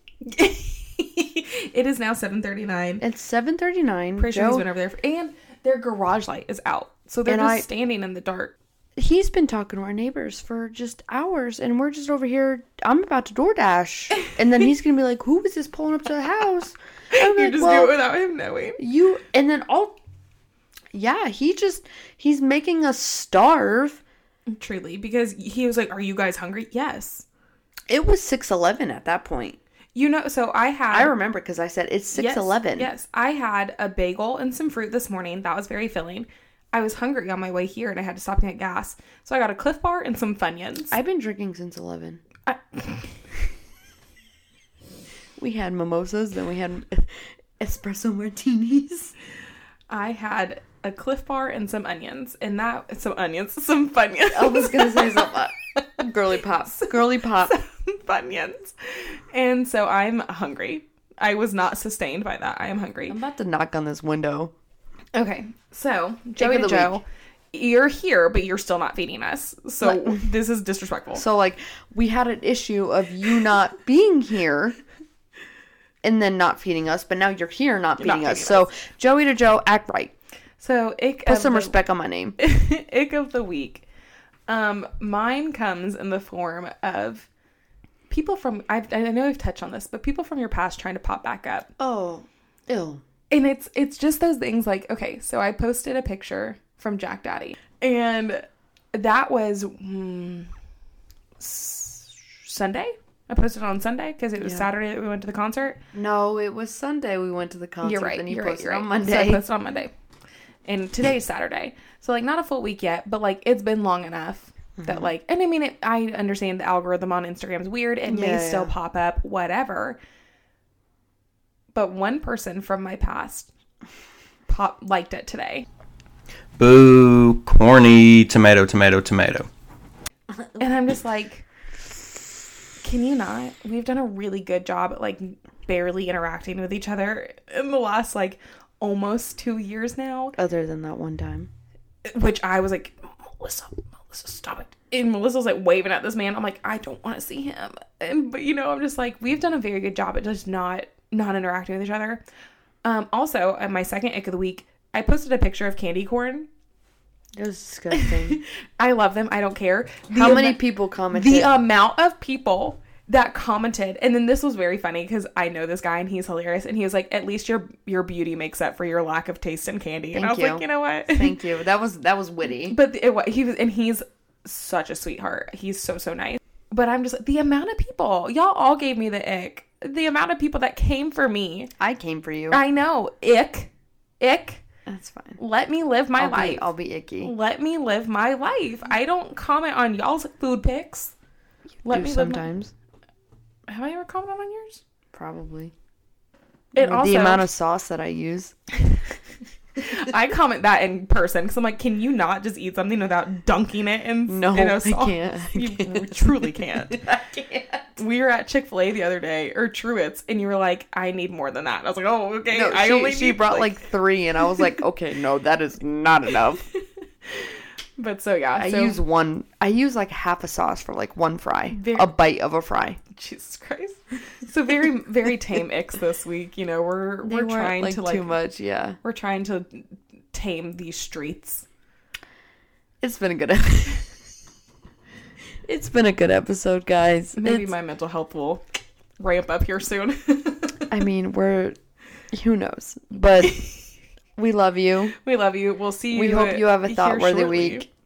it is now seven thirty nine. It's seven thirty nine. Pretty sure Joe, he's been over there. For, and their garage light is out. So they're And just I- standing in the dark. he's been talking to our neighbors for just hours, and we're just over here. I'm about to DoorDash, and then he's gonna be like, "Who is this pulling up to the house?" I'm You like, just "Well, do it without him knowing. You and then all Yeah, he just he's making us starve. Truly, because he was like, Are you guys hungry? Yes. It was 6:11 at that point. You know, so I had. I remember cuz I said it's 6:11. Yes, yes. I had a bagel and some fruit this morning. That was very filling. I was hungry on my way here and I had to stop and get gas. So I got a Cliff Bar and some Funyuns. I've been drinking since 11. I- We had mimosas, then we had espresso martinis. I had a Cliff Bar and some onions. And that, some onions, some Funyuns. I was going to say something. Girly pop. Girly pop. Funyuns. And so I'm hungry. I was not sustained by that. I am hungry. I'm about to knock on this window. Okay, so of Joey and the Joe, you're here, but you're still not feeding us. So this is disrespectful. So like we had an issue of you not being here and then not feeding us, but now you're here not feeding not us. feeding So Joey to Joe, act right. So ick Put of some the, respect on my name. ick of the week. Um, mine comes in the form of people from I've, I know I've touched on this, but people from your past trying to pop back up. Oh. Ew. and it's it's just those things like okay so i posted a picture from jack daddy and that was mm, s- sunday i posted it on sunday because it was Yeah. saturday that we went to the concert No, it was Sunday we went to the concert you're right and you you're right, posted you're right on so i Monday. posted on monday and today is saturday so like not a full week yet but like it's been long enough that Mm-hmm. like and i mean it, i understand the algorithm on instagram is weird it may Yeah, still yeah. pop up whatever but one person from my past pop liked it today Boo, corny, tomato, tomato, tomato. and I'm just like, can you not? We've done a really good job at like barely interacting with each other in the last like almost two years now. Other than that one time. Which I was like, Melissa, Melissa, stop it. And Melissa's like waving at this man. I'm like, I don't want to see him. And but you know, I'm just like, we've done a very good job at just not not interacting with each other. Um, also, at my second ick of the week, I posted a picture of candy corn. It was disgusting. I love them. I don't care. The How many ama- people commented? the amount of people that commented and then this was very funny because i know this guy and he's hilarious and he was like at least your your beauty makes up for your lack of taste in candy and i Thank was you. like you know what Thank you. That was that was witty. but it, wa- he was and he's such a sweetheart he's so so nice but i'm just the amount of people y'all all gave me the ick the amount of people that came for me I came for you. i know ick ick That's fine. let me live my I'll life be, I'll be icky. let me live my life i don't comment on y'all's food pics let Do me live my- sometimes. have i ever commented on yours Probably. It With also, the amount of sauce that I use. I comment that in person because I'm like, can you not just eat something without dunking it in? No, in I a sauce? can't. I You can't. truly can't. I can't. we were at Chick Fil A the other day, or Truitt's, and you were like, I need more than that. I was like, oh, okay. No, I she, only she need, brought like three, and I was like, okay, no, that is not enough. But so yeah, I so use one. I use like half a sauce for like one fry, Very- a bite of a fry. Jesus Christ. So very very tame icks this week. You know, we're They we're weren't, trying to like too much. Yeah, we're trying to tame these streets. it's been a good. it's been a good episode, guys. Maybe It's- my mental health will ramp up here soon. I mean, we're who knows, but we love you. we love you. We'll see you. We hope you have a here thought-worthy shortly. week.